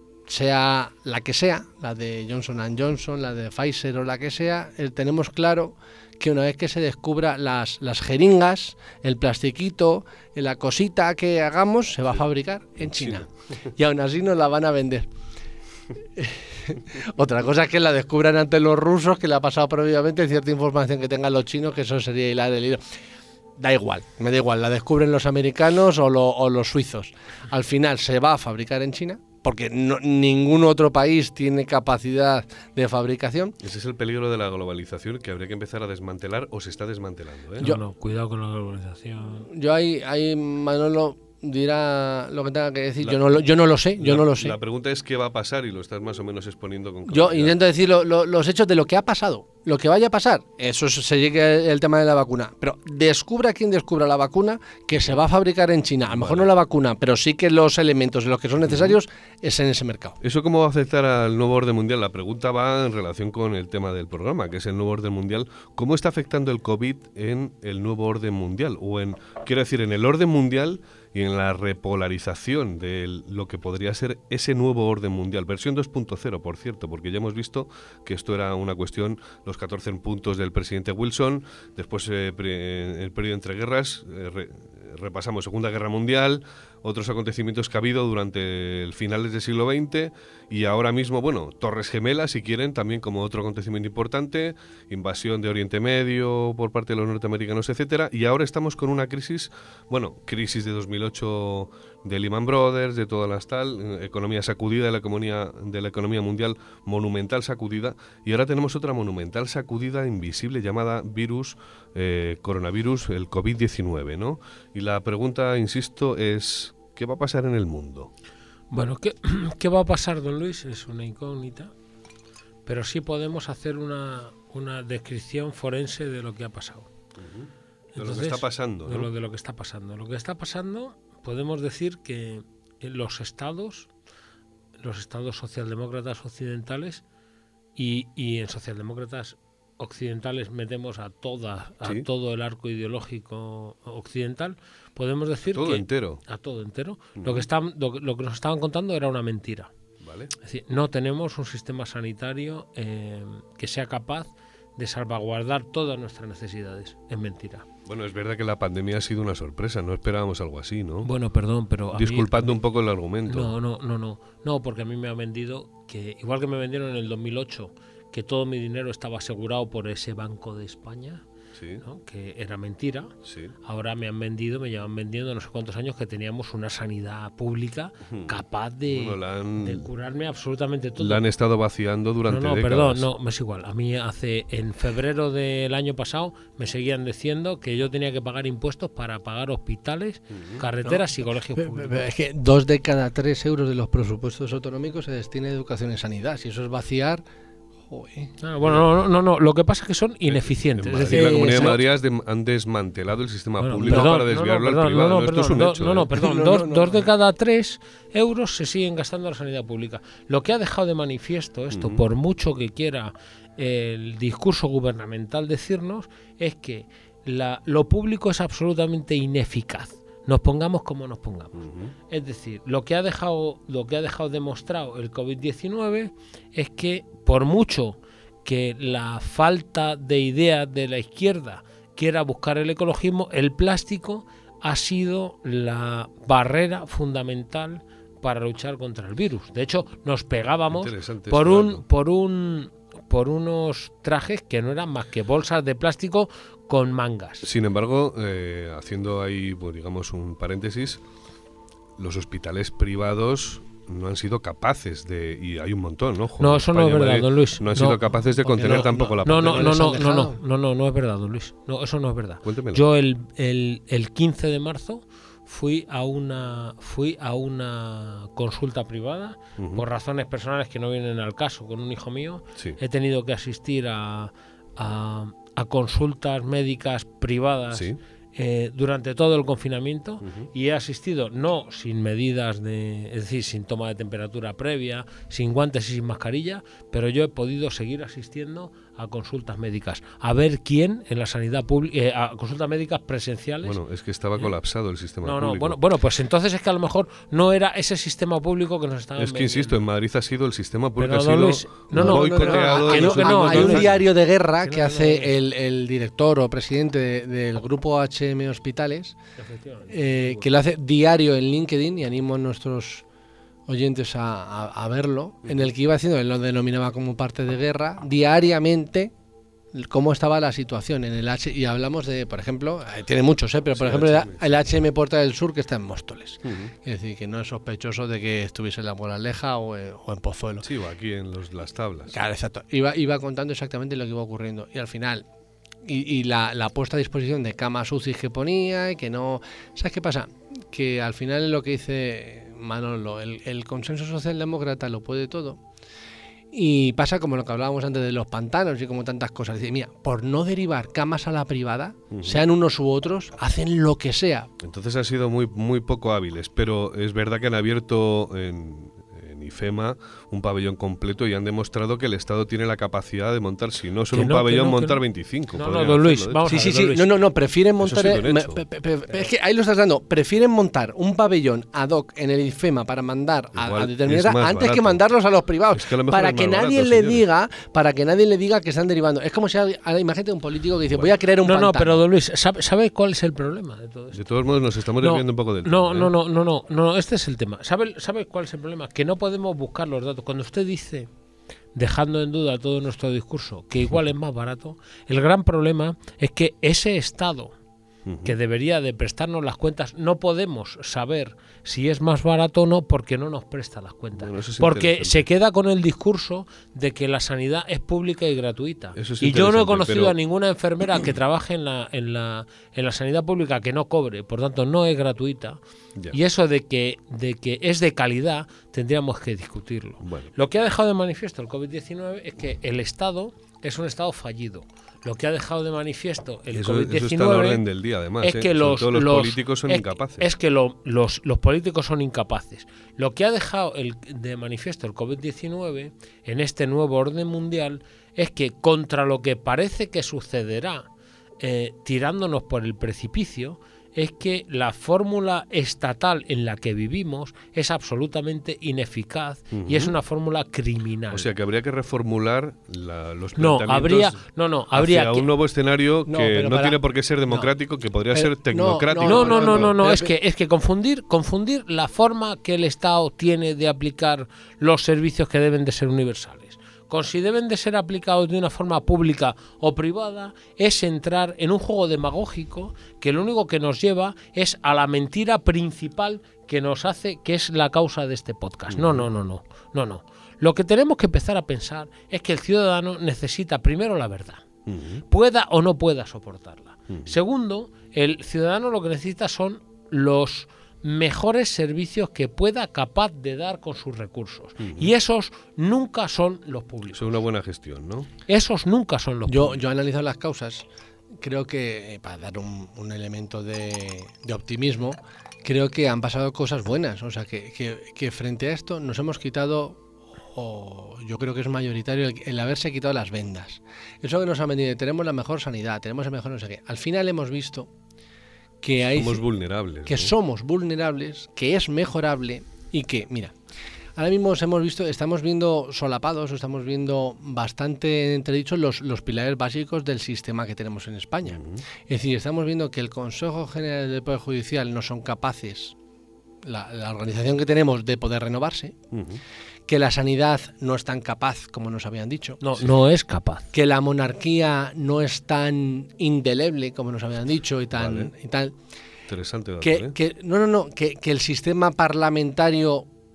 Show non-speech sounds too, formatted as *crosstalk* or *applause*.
sea la que sea, la de Johnson Johnson, la de Pfizer o la que sea, eh, tenemos claro que una vez que se descubra las, las jeringas, el plastiquito, la cosita que hagamos, se va a fabricar en China. *laughs* Y aún así nos la van a vender. *laughs* Otra cosa es que la descubran ante los rusos, que le ha pasado previamente cierta información que tengan los chinos, que eso sería hilar el hilo. Da igual, me da igual, la descubren los americanos o, lo- o los suizos. Al final se va a fabricar en China, porque no- ningún otro país tiene capacidad de fabricación. Ese es el peligro de la globalización que habría que empezar a desmantelar o se está desmantelando. ¿eh? Yo- No, no, cuidado con la globalización. Yo ahí, ahí Manolo dirá lo que tenga que decir. La- yo, no lo, yo no lo sé, yo la, no lo sé. La pregunta es qué va a pasar y lo estás más o menos exponiendo con Yo claridad. intento decir lo- lo- los hechos de lo que ha pasado, lo que vaya a pasar. Eso es- se llegue el tema de la vacuna. Pero descubra quien descubra la vacuna que se va a fabricar en China. A lo mejor no la vacuna, pero sí que los elementos de los que son necesarios es en ese mercado. ¿Eso cómo va a afectar al nuevo orden mundial? La pregunta va en relación con el tema del programa, que es el nuevo orden mundial. ¿Cómo está afectando el COVID en el nuevo orden mundial? O en, quiero decir, en el orden mundial y en la repolarización de lo que podría ser ese nuevo orden mundial. Versión 2.0, por cierto, porque ya hemos visto que esto era una cuestión, los 14 puntos del presidente Wilson, después eh, el periodo entre guerras, eh, repasamos Segunda Guerra Mundial, otros acontecimientos que ha habido durante el finales del siglo XX y ahora mismo, bueno, Torres Gemelas, si quieren, también como otro acontecimiento importante, invasión de Oriente Medio por parte de los norteamericanos, etcétera, y ahora estamos con una crisis, bueno, crisis de 2008 de Lehman Brothers, de todas las tal, eh, economía sacudida de la economía de la economía mundial, monumental sacudida, y ahora tenemos otra monumental sacudida invisible llamada virus eh, coronavirus, el COVID-19, ¿no? Y la pregunta, insisto, es ¿qué va a pasar en el mundo? Bueno, ¿qué, *clears throat* ¿qué va a pasar, don Luis? Es una incógnita, pero sí podemos hacer una, una descripción forense de lo que ha pasado. de lo que está pasando. De, lo, de lo que está pasando. Lo que está pasando, podemos decir que en los estados, los estados socialdemócratas occidentales y, y en socialdemócratas occidentales metemos a toda a todo el arco ideológico occidental podemos decir todo entero. A todo entero. Lo que están lo, que nos estaban contando era una mentira. Vale. Es decir no tenemos un sistema sanitario eh, que sea capaz de salvaguardar todas nuestras necesidades. Es mentira. Bueno, es verdad que la pandemia ha sido una sorpresa, no esperábamos algo así, ¿no? Bueno, perdón, pero... Disculpando un poco el argumento. No, no, no, no, no, porque a mí me ha vendido que, igual que me vendieron en el 2008, que todo mi dinero estaba asegurado por ese Banco de España, que era mentira. Ahora me han vendido, me llevan vendiendo no sé cuántos años que teníamos una sanidad pública capaz de, curarme absolutamente todo. La han estado vaciando durante no, no, perdón, no, me es igual. A mí hace en febrero del año pasado me seguían diciendo que yo tenía que pagar impuestos para pagar hospitales, carreteras y colegios públicos. Es que dos de cada tres euros de los presupuestos autonómicos se destina a educación y sanidad. Si eso es vaciar Ah, bueno, no, no, no, lo que pasa es que son ineficientes. es decir, la Comunidad de Madrid han desmantelado el sistema público para desviarlo al privado. No, Esto es un hecho, no, no, ¿eh? perdón, dos, de cada tres euros se siguen gastando en la sanidad pública. Lo que ha dejado de manifiesto esto, por mucho que quiera el discurso gubernamental decirnos, es que la, lo público es absolutamente ineficaz nos pongamos como nos pongamos. Es decir, lo que ha dejado, lo que ha dejado demostrado el COVID-19 es que por mucho que la falta de ideas de la izquierda quiera buscar el ecologismo, el plástico ha sido la barrera fundamental para luchar contra el virus. De hecho, nos pegábamos por un, por un por unos trajes que no eran más que bolsas de plástico con mangas. Sin embargo, eh, haciendo ahí, pues, digamos, un paréntesis, los hospitales privados no han sido capaces de y hay un montón no no eso no es verdad don Luis. no han sido capaces de contener tampoco la pandemia. no no no no no no no no es verdad don Luis. No eso no es verdad. Cuéntemelo. yo el, el, el 15 de marzo fui a una fui a una consulta privada por razones personales que no vienen al caso con un hijo mío. He tenido que asistir a, a a consultas médicas privadas eh, durante todo el confinamiento y he asistido no sin medidas de, es decir, sin toma de temperatura previa, sin guantes y sin mascarilla, pero yo he podido seguir asistiendo a consultas médicas, a ver quién en la sanidad pública, eh, a consultas médicas presenciales. Bueno, es que estaba colapsado el sistema no, público. No, bueno, bueno, pues entonces es que a lo mejor no era ese sistema público que nos estaba Es que insisto, en Madrid ha sido el sistema público Pero, ha sido no, no, no, hay un diario de guerra que hace el, el, director o presidente del grupo HM Hospitales, eh, que lo hace diario en LinkedIn y animo a nuestros oyentes a, verlo, en el que iba haciendo, él lo denominaba como parte de guerra, diariamente cómo estaba la situación en el H y hablamos de, por ejemplo, eh, tiene muchos, ¿eh? pero por ejemplo el HM Puerta del Sur que está en Móstoles. Es decir, que no es sospechoso de que estuviese en la Moraleja o, eh, o en Pozuelo. Sí, o aquí en los, las tablas. Claro, exacto. Iba, iba contando exactamente lo que iba ocurriendo y al final y, y la, la, puesta a disposición de camas UCI que ponía y que no... ¿Sabes qué pasa? Que al final lo que dice Manolo, el, el consenso socialdemócrata lo puede todo. Y pasa como lo que hablábamos antes de los pantanos y como tantas cosas. Dice, mira, por no derivar camas a la privada, sean unos u otros, hacen lo que sea. Entonces han sido muy, muy poco hábiles, pero es verdad que han abierto en, IFEMA un pabellón completo y han demostrado que el Estado tiene la capacidad de montar, si no solo un no, pabellón, no, montar no. 25. No, no, don Luis, de vamos. Sí, a sí, ver, sí. Luis. No, no, no, prefieren montar. sí me- pe- pe- pe- es que ahí lo estás dando. Prefieren montar un pabellón ad hoc en el IFEMA para mandar a, Igual a determinada antes que mandarlos a los privados. Es que a lo mejor para es que nadie barato, le señores. diga, para que nadie le diga que están derivando. Es como si ahora imagínate un político que dice, voy a crear un No, no, pero don Luis, ¿sabe, sabe cuál es el problema de todo esto? De todos modos, nos estamos desviando un poco del no, tema, no, ¿eh? no, no, no, no, este es el tema. ¿Sabe, ¿Sabe cuál es el problema? Que no podemos buscar los datos. Cuando usted dice, dejando en duda todo nuestro discurso, que igual es más barato, el gran problema es que ese Estado que debería de prestarnos las cuentas, no podemos saber si es más barato o no porque no nos presta las cuentas. Bueno, eso es porque se queda con el discurso de que la sanidad es pública y gratuita. Es y yo no he conocido pero- a ninguna enfermera que trabaje en la, en, la, en la sanidad pública que no cobre, por tanto no es gratuita. Ya. Y eso de que, de que es de calidad tendríamos que discutirlo. Bueno. Lo que ha dejado de manifiesto el COVID-19 es que el Estado es un Estado fallido. Lo que ha dejado de manifiesto el Eso, COVID-19 eso está a la orden del día, además. es ¿eh? que los, políticos son es- incapaces. Es que lo- los, los políticos son incapaces. Lo que ha dejado el, de manifiesto el COVID-19 en este nuevo orden mundial es que contra lo que parece que sucederá eh, tirándonos por el precipicio es que la fórmula estatal en la que vivimos es absolutamente ineficaz y es una fórmula criminal. O sea que habría que reformular la- los no, habría, no, no, habría hacia que, un nuevo escenario No, que no para- tiene por qué ser no. democrático, que podría Pero- ser no, tecnocrático. No, no, no, no, no, es que es que confundir confundir la forma que el Estado tiene de aplicar los servicios que deben de ser universales con si deben de ser aplicados de una forma pública o privada es entrar en un juego demagógico que lo único que nos lleva es a la mentira principal que nos hace que es la causa de este podcast. No, no, no, no, no, no. Lo que tenemos que empezar a pensar es que el ciudadano necesita primero la verdad pueda o no pueda soportarla. Segundo, el ciudadano lo que necesita son los mejores servicios que pueda capaz de dar con sus recursos. Y esos nunca son los públicos. Es una buena gestión, ¿no? Esos nunca son los Yo, públicos. yo he analizado las causas. Creo que, eh, para dar un, un elemento de, de optimismo, creo que han pasado cosas buenas. O sea, que, que- que frente a esto nos hemos quitado, o yo creo que es mayoritario, el, el haberse quitado las vendas. Eso que nos ha vendido, tenemos la mejor sanidad, tenemos el mejor no sé qué. Al final hemos visto que hay Somos vulnerables. que ¿no? somos vulnerables, que es mejorable y que, mira, ahora mismo hemos visto, estamos viendo solapados, estamos viendo bastante entredichos los, los pilares básicos del sistema que tenemos en España. Es decir, estamos viendo que el Consejo General del Poder Judicial no son capaces, la, la organización que tenemos, de poder renovarse. Que la sanidad no es tan capaz como nos habían dicho. No, no es capaz. Que la monarquía no es tan indeleble como nos habían dicho y tan Vale. y tal Interesante dato, que, ¿eh? que- no, no, no, que, que el sistema parlamentario,